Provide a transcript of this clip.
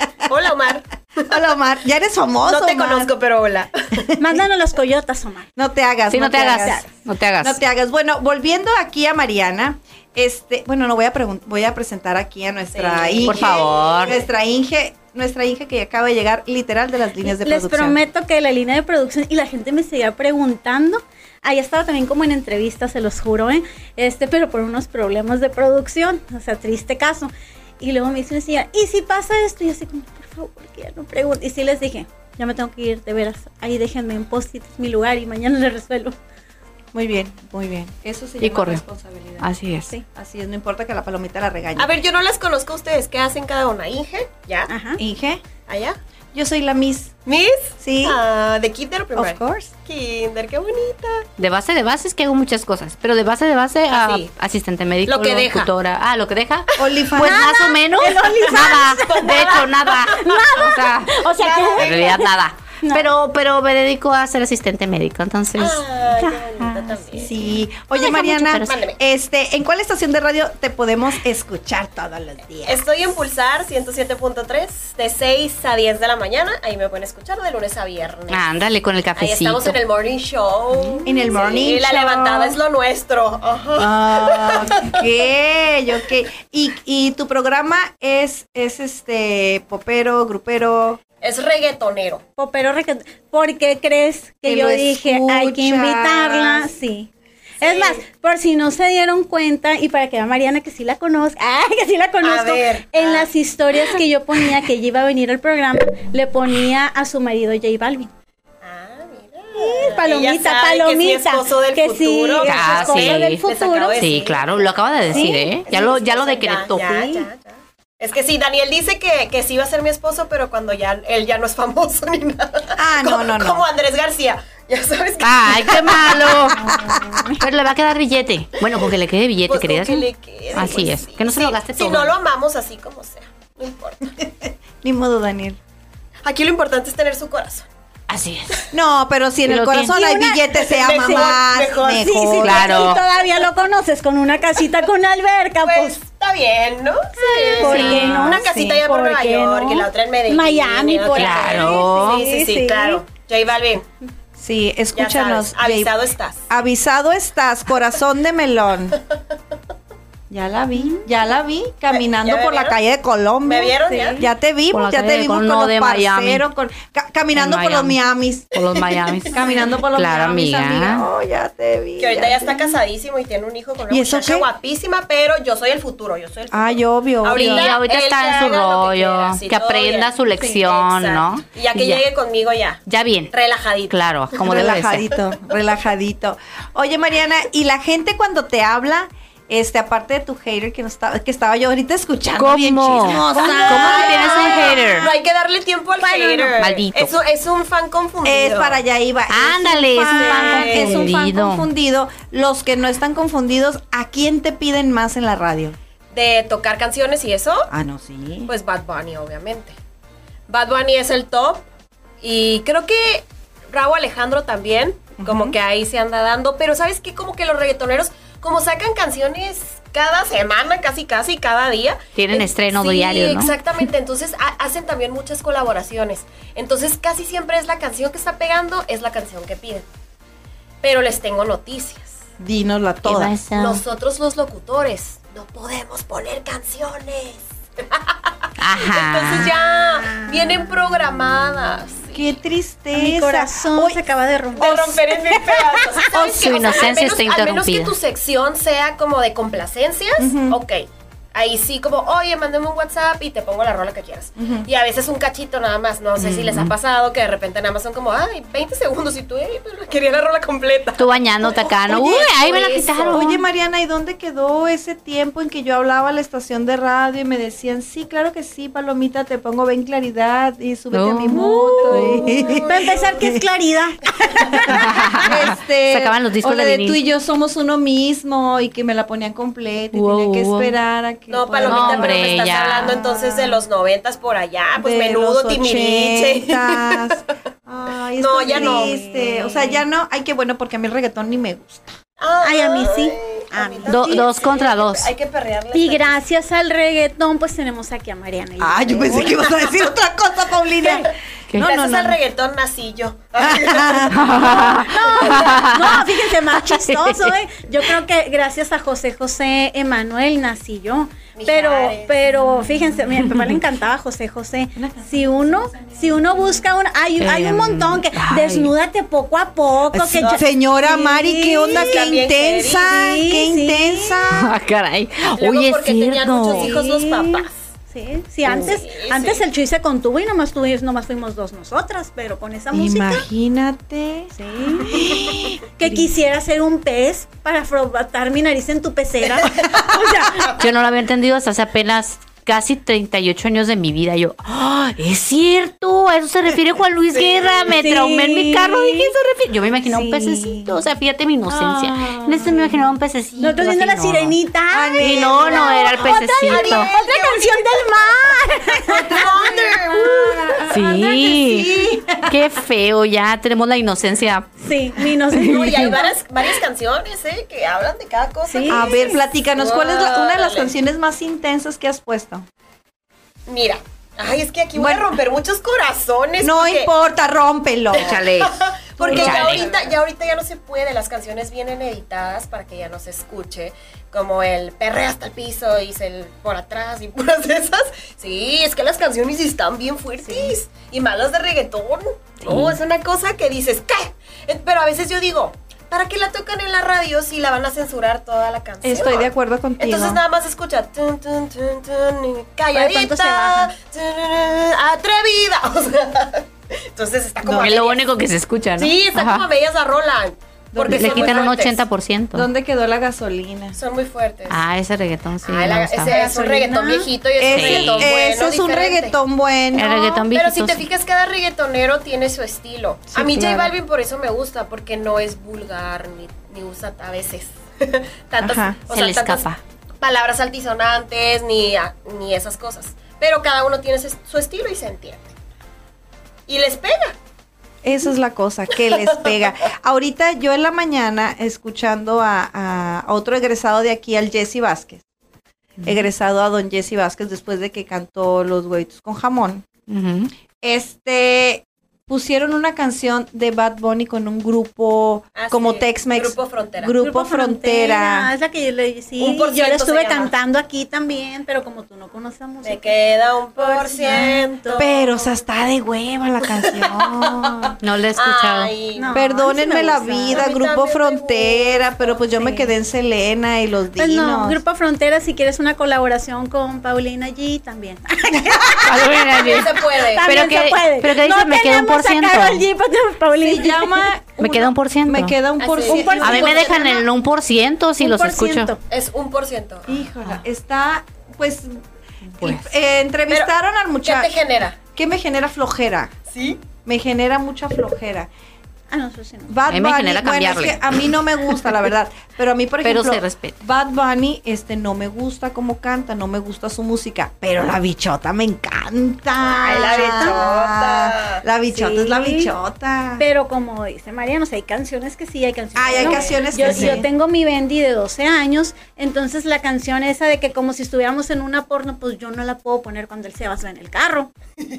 Hola, Omar. Hola, Omar. Ya eres famoso. No te Omar. conozco, pero hola. Mándanos las coyotas, Omar. No te hagas. Sí, no te hagas. No te hagas. No te hagas. Bueno, volviendo aquí a Mariana, este, bueno, no voy a pregun- voy a presentar aquí a nuestra Sí. Inge. Por favor. Nuestra Inge, nuestra Inge que acaba de llegar literal de las líneas de Les producción. prometo que la línea de producción y la gente me seguía preguntando. Ahí estaba también como en entrevistas, se los juro, ¿eh? Este, pero por unos problemas de producción, o sea, triste caso. Y luego me dicen, decía, ¿y si pasa esto? Y yo así como, por favor, que ya no pregunte. Y sí les dije, ya me tengo que ir, de veras. Ahí déjenme en post es mi lugar y mañana le resuelvo. Muy bien, muy bien. Eso se Y llama corrió. responsabilidad. Así es. Sí. Así es, no importa que la palomita la regañe. A ver, yo no las conozco a ustedes. ¿Qué hacen cada una? Inge, ya, Ah. Ajá. Inge, allá. yo soy la Miss. Miss. Sí. Ah, de Kinder o Of primaria. course. Kinder, qué bonita. De base de base es que hago muchas cosas, pero de base de base a Así. asistente médico, Lo que deja. locutora. Ah, lo que deja. Olifan. Pues más o menos. Nada. De hecho, nada. O sea, O sea, que- en realidad nada. Pero, pero me dedico a ser asistente médico, entonces. Ah, qué bonita también. Sí. Oye, deja Mariana, mucho, pero sí. este, ¿en cuál estación de radio te podemos escuchar todos los días? Estoy en Pulsar 107.3 de 6 a 10 de la mañana. Ahí me pueden escuchar de lunes a viernes. Ándale con el Ah. Ahí cafecito. estamos en el morning show. Ah, En el morning Y la show. levantada es lo nuestro. Ajá. Ah, ok, ok. Y, y tu programa es, es este popero, grupero. Es reggaetonero. Popero requet- ¿Por qué crees que, Que yo lo dije hay que escuchas. invitarla? Sí. Es más, por si no se dieron cuenta y para que a Mariana que sí la conozca, ah, que sí la conozco, ver. en las historias que yo ponía que ella iba a venir al programa, le ponía a su marido J Balvin. Ah, mira. Ella Palomita, sabe Que sí, palomita. esposo del que sí, futuro. es Ah, esposo sí. del Les acabo futuro. de Sí, Sí. claro, lo acaba de decir, Sí. ¿eh? Ya Es lo, mi ya lo esposo, decretó. ya, ya, ya. Es que sí, Daniel dice que, que sí va a ser mi esposo, pero cuando ya él ya no es famoso ni nada. Ah, no, Como- no, no. Como Andrés García. Ya sabes que. ¡Ay, qué malo! Pero le va a quedar billete. Bueno, con que le quede billete, pues, con queridas. que le quede, Así pues, es, sí. que no se Sí, lo gaste Si todo. no lo amamos así como sea, no importa. Ni modo, Daniel. Aquí lo importante es tener su corazón. Así es. No, pero si en Lo el corazón tiene. hay billetes, se ama Mejor, más. mejor. mejor. Sí, sí, sí, Claro. Y todavía lo conoces con una casita con alberca, Pues pues. está bien, ¿no? Sí, ¿por sí. qué no? Una casita Sí, allá por ¿por Nueva qué York no? y la otra en Medellín. Miami, y otra- por Claro. Sí, sí, sí, Sí, sí. claro. J Balvin. Sí, escúchanos. Ya sabes, avisado estás. Avisado estás, corazón de melón. Ya la vi, ya la vi caminando ¿Ya me por la vieron? calle de Colombia. ¿Me vieron Sí. ya? Ya te Por la vimos, ya calle te de vimos con Col- no, los de parceros, con- ca- caminando En por los Miami. Ah. Miamis. Por los Miami. Caminando por los Claro, Miamis, amiga. Oh, ya te vi. Que ahorita ya te está vi. casadísimo y tiene un hijo con una ¿Y eso qué? muchacha Ah, guapísima, pero yo soy el futuro, yo soy el futuro. Ay, obvio, obvio. Ahorita, Ahorita ahorita él que está en su haga lo que rollo, quiera, que, sí, todo aprenda bien. su Sí, lección, exacto. ¿no? Y ya que llegue conmigo ya. Ya bien. Relajadito. Claro, como debe de ser. relajadito, relajadito. Oye, Mariana, y la gente cuando te habla, este, aparte de tu hater que no estaba, que estaba yo ahorita escuchando ¿Cómo? bien ¿Cómo chismosa. que tienes un hater? Ah, No hay que darle tiempo al hater. Maldito. Es, un- es un fan confundido. Es para allá iba. Es Ándale, es un fan es un fan confundido. confundido. Los que no están confundidos, ¿a quién te piden más en la radio? De tocar canciones y eso, Ah, no, sí. pues Bad Bunny, obviamente. Bad Bunny es el top. Y creo que Rabo Alejandro también, como que ahí se anda dando. Pero ¿sabes qué? Como que los reggaetoneros, como sacan canciones cada semana, casi casi, cada día. Tienen eh, estreno sí, diario, ¿no? exactamente. Entonces ha- hacen también muchas colaboraciones. Entonces casi siempre es la canción que está pegando, es la canción que piden. Pero les tengo noticias. Dínosla toda. Nosotros Pues, los locutores no podemos poner canciones. Entonces Ajá. Ah. ya vienen programadas. Qué tristeza. Mi corazón Oye, se acaba de romper. Te romperé en mil pedazos. ¿Sabes su qué? O sea, al inocencia está menos- Al menos que interrumpida. tu sección sea como de complacencias, ok. Ahí sí, como, oye, mándame un WhatsApp y te pongo la rola que quieras. Y a veces un cachito nada más. No sé si les ha pasado que de repente nada más son como, ay, 20 segundos y tú, "Ey, pero quería la rola completa. Tú bañándote acá, ¿no? Oye, Uy, ahí me la eso. quitaron. Oye, Mariana, ¿y dónde quedó ese tiempo en que yo hablaba a la estación de radio y me decían, sí, claro que sí, Palomita, te pongo ven claridad y súbete a mi No. moto? Este, y- Para empezar, que es claridad. este, Se acaban los discos o la de de vinil. tú y yo somos uno mismo y que me la ponían completa y Wow, tenía que wow. esperar a que... No, pueda- Palomita, No, pero me hombre, estás ya. hablando entonces de los noventas por allá, pues de menudo, los timiriche. ochentas. Ay, No, no, ya ya no. triste. O sea, ya no. Ay, qué bueno, porque a mí el reggaetón ni me gusta. Ah. Ay, a mí sí. A A mí mí Do- sí. dos contra dos. Hay que perrearle. Y gracias al reggaetón, pues tenemos aquí a Mariana. y Ah, Ay, yo pensé que ibas a decir otra cosa, Paulina. ¿Qué? No, no, Gracias no. al reggaetón nací yo. Ah, No, fíjense, más chistoso, ¿eh? Yo creo que gracias a José José Emanuel nací yo. Pero, Mijares. pero fíjense, a mi papá le encantaba José José. Si uno, si uno busca un, hay, hay un montón que Ay. desnúdate poco a poco, que ya- Señora Sí. Mari, qué onda, qué Está bien intensa, heavy. qué Sí, sí. intensa. Ah, caray. Luego Oye, es porque tenían muchos cierto. hijos los papás. Sí, sí, antes, antes el Chuy se contuvo y nomás tuvimos, nomás fuimos dos nosotras, pero con esa música. Imagínate. Sí. Que quisiera ser un pez para frotar mi nariz en tu pecera. O sea, Yo no lo había entendido hasta hace apenas casi 38 años de mi vida. Yo, ¡ah! es cierto, a eso se refiere Juan Luis Guerra. Me Sí. traumé en mi carro. ¿De qué se refiere? Yo me imaginaba un Sí. pececito. O sea, fíjate mi inocencia. En este me imaginaba un pececito. nosotros viendo así, la no, no. sirenita. Y no, no, era el pececito. Otra canción del mar. Sí. Qué feo, ya tenemos la inocencia. Sí, mi no sé. No, y hay varias, varias canciones, ¿eh? Que hablan de cada cosa. Ah, Sí. A ver, platícanos, ¿cuál es la- una de las Órale. canciones más intensas que has puesto? Mira. Ay, es que aquí voy Bueno. a romper muchos corazones. No porque, importa, rómpelo. Échale. Porque Chale. ya ahorita, ya ahorita ya no se puede. Las canciones vienen editadas para que ya no se escuche. Como el perre hasta el piso y el por atrás y puras de esas. Sí, es que las canciones están bien fuertes. Y malas de reggaetón. No, es una cosa que dices, ¿qué? Eh, Pero a veces yo digo, ¿para qué la tocan en la radio si la van a censurar toda la canción? Estoy de acuerdo contigo. Entonces nada más escucha tun, tun, tun, tun, y cuánto se calladita, baja? tururú, atrevida. O sea, entonces está como. a Es lo medias. único que se escucha, ¿no? Sí, está Ajá. como a medias la rola. Le Porque son muy quitan un fuertes. 80%. ¿Dónde quedó la gasolina? Son muy fuertes. Ah, ese reggaetón sí. Ah, no la- me gustaba. ese es un reggaetón viejito y es un Ese- reggaetón bueno. ese es un diferente. reggaetón bueno. El reggaetón viejito. Pero si te fijas, cada reggaetonero tiene su estilo. Sí, a mí claro. J Balvin por eso me gusta, porque no es vulgar, ni, ni usa a veces tantas, Ajá, o se sea, le tantas escapa. palabras altisonantes, ni, a- ni esas cosas. Pero cada uno tiene su, su estilo y se entiende. Y les pega. Esa es la cosa que les pega. Ahorita yo en la mañana escuchando a, a- a otro egresado de aquí, al Jesse Vázquez. Egresado a don Jesse Vázquez después de que cantó Los huevitos con jamón. Ujú. Este, pusieron una canción de Bad Bunny con un grupo Ah, como sí, Tex-Mex. Grupo Frontera. Grupo Frontera. Es la que yo le, sí, Un por yo la ciento se estuve llama. cantando aquí también, pero como tú no conoces la música. Me queda un por ciento. Pero, o sea, está de hueva la canción. No la he escuchado. Ay, No, Perdónenme sí me la gusta. vida, A mí Grupo también me Frontera, pero pues yo me quedé en Selena y los Pues no, dinos. Grupo Frontera, si quieres una colaboración con Paulina G también. no se puede. También que- se puede. pero que dice, no me queda un por tenemos a ciento. Karol G, pero Paulina Se llama... Me queda un por ciento. Me queda un Así por es. ciento. A mí me dejan el un por ciento si Un los por escucho. ciento. Es un por ciento. Híjola, está, pues, Pues. eh, entrevistaron al ¿Qué te muchacho. genera? ¿Qué me genera flojera? ¿Sí? Me genera mucha flojera. Ah, no, eso sí no. Bad A mí me Bunny, genera bueno, es cambiarle. que a mí no me gusta, la verdad. Pero a mí, por Pero ejemplo, se respeta. Bad Bunny, este, no me gusta cómo canta, no me gusta su música, pero la bichota me encanta. Ay, la bichota. La bichota Sí. es la bichota. Pero como dice Mariano, o sea, hay canciones que sí, hay canciones Ay, que hay no. canciones yo, que sí. yo tengo mi Bendy de 12 años, entonces la canción esa de que como si estuviéramos en una porno, pues yo no la puedo poner cuando el Sebas va en el carro.